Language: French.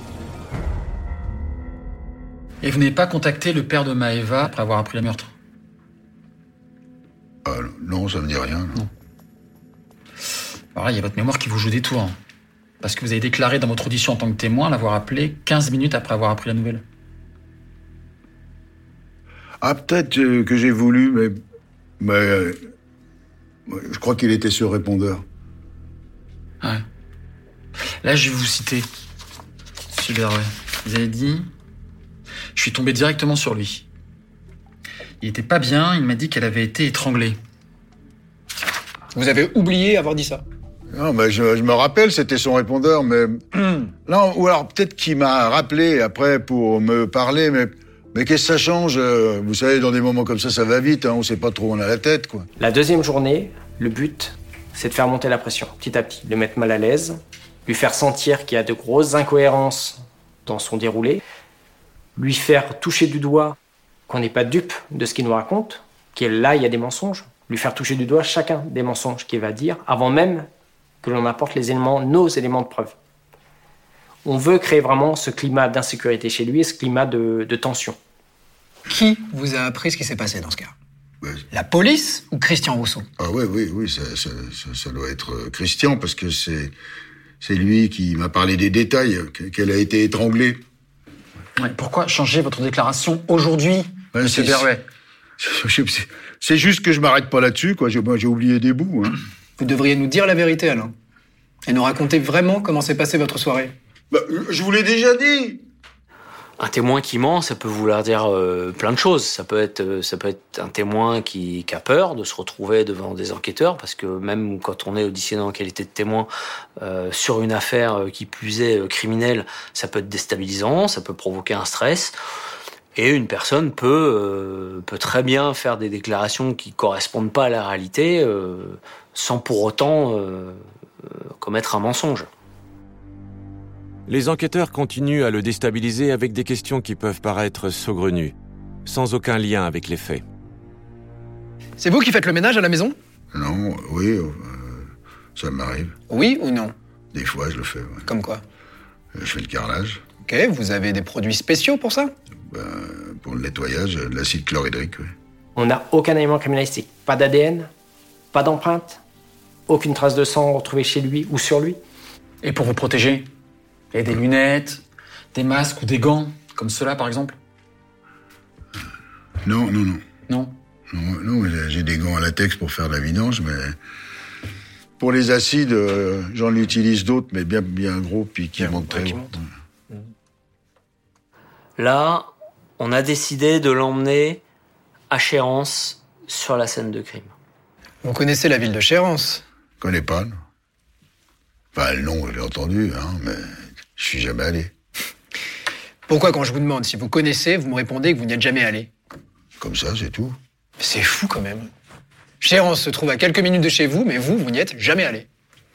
Et vous n'avez pas contacté le père de Maëva après avoir appris le meurtre Ah, Non, ça me dit rien. non. Alors là, il y a votre mémoire qui vous joue des tours. hein. Parce que vous avez déclaré dans votre audition en tant que témoin l'avoir appelé 15 minutes après avoir appris la nouvelle. Ah, peut-être euh, que j'ai voulu, mais. mais euh, je crois qu'il était sur répondeur. Ouais. Là, je vais vous citer. Berruet. Vous avez dit Je suis tombé directement sur lui. Il était pas bien, il m'a dit qu'elle avait été étranglée. Vous avez oublié avoir dit ça. Non, mais je, je me rappelle, c'était son répondeur, mais. non, ou alors peut-être qu'il m'a rappelé après pour me parler, mais. Mais qu'est-ce que ça change euh, Vous savez, dans des moments comme ça, ça va vite, hein, on sait pas trop où on a la tête, quoi. La deuxième journée, le but, c'est de faire monter la pression petit à petit, le mettre mal à l'aise, lui faire sentir qu'il y a de grosses incohérences dans son déroulé, lui faire toucher du doigt qu'on n'est pas dupe de ce qu'il nous raconte, que là, il y a des mensonges, lui faire toucher du doigt chacun des mensonges qu'il va dire avant même que l'on apporte les éléments, nos éléments de preuve. On veut créer vraiment ce climat d'insécurité chez lui et ce climat de, de tension. Qui vous a appris ce qui s'est passé dans ce cas? La police ou Christian Rousseau? Ah ouais, oui, oui, ça, ça, ça, ça doit être euh, Christian, parce que c'est. C'est lui qui m'a parlé des détails, que- qu'elle a été étranglée. Ouais, Pourquoi changer votre déclaration aujourd'hui, monsieur c'est- C'est- juste que je m'arrête pas là-dessus, quoi. J'ai oublié des bouts, hein. Vous devriez nous dire la vérité, Alain. Et nous raconter vraiment comment s'est passée votre soirée. Bah, je vous l'ai déjà dit. Un témoin qui ment, ça peut vouloir dire euh, plein de choses. Ça peut être, euh, ça peut être un témoin qui, a peur de se retrouver devant des enquêteurs, parce que même quand on est auditionné en qualité de témoin euh, sur une affaire qui plus est criminelle, ça peut être déstabilisant, ça peut provoquer un stress. Et une personne peut, peut très bien faire des déclarations qui correspondent pas à la réalité, sans pour autant commettre un mensonge. Les enquêteurs continuent à le déstabiliser avec des questions qui peuvent paraître saugrenues, sans aucun lien avec les faits. C'est vous qui faites le ménage à la maison? Non, oui, euh, ça m'arrive. Oui ou non? Des fois, je le fais. ouais. Comme quoi? Je fais le carrelage. Ok, vous avez des produits spéciaux pour ça? Pour le nettoyage, de l'acide chlorhydrique, oui. On n'a aucun élément criminalistique, pas d'ADN, pas d'empreinte, aucune trace de sang retrouvée chez lui ou sur lui. Et pour vous protéger? Il y a des lunettes, des masques ou des gants, comme ceux-là par exemple Non, non, non. Non Non, j'ai des gants à latex pour faire de la vidange, mais pour les acides, euh, j'en utilise d'autres, mais bien, bien gros, puis qui montent très montent. Là, on a décidé de l'emmener à Chéance sur la scène de crime. Vous connaissez la ville de Chéance connais pas, non. Enfin, le nom, je l'ai entendu, hein, mais je suis jamais allé. Pourquoi, quand je vous demande si vous connaissez, vous me répondez que vous n'y êtes jamais allé? Comme ça, c'est tout. C'est fou quand même. Chérance se trouve à quelques minutes de chez vous, mais vous, vous n'y êtes jamais allé.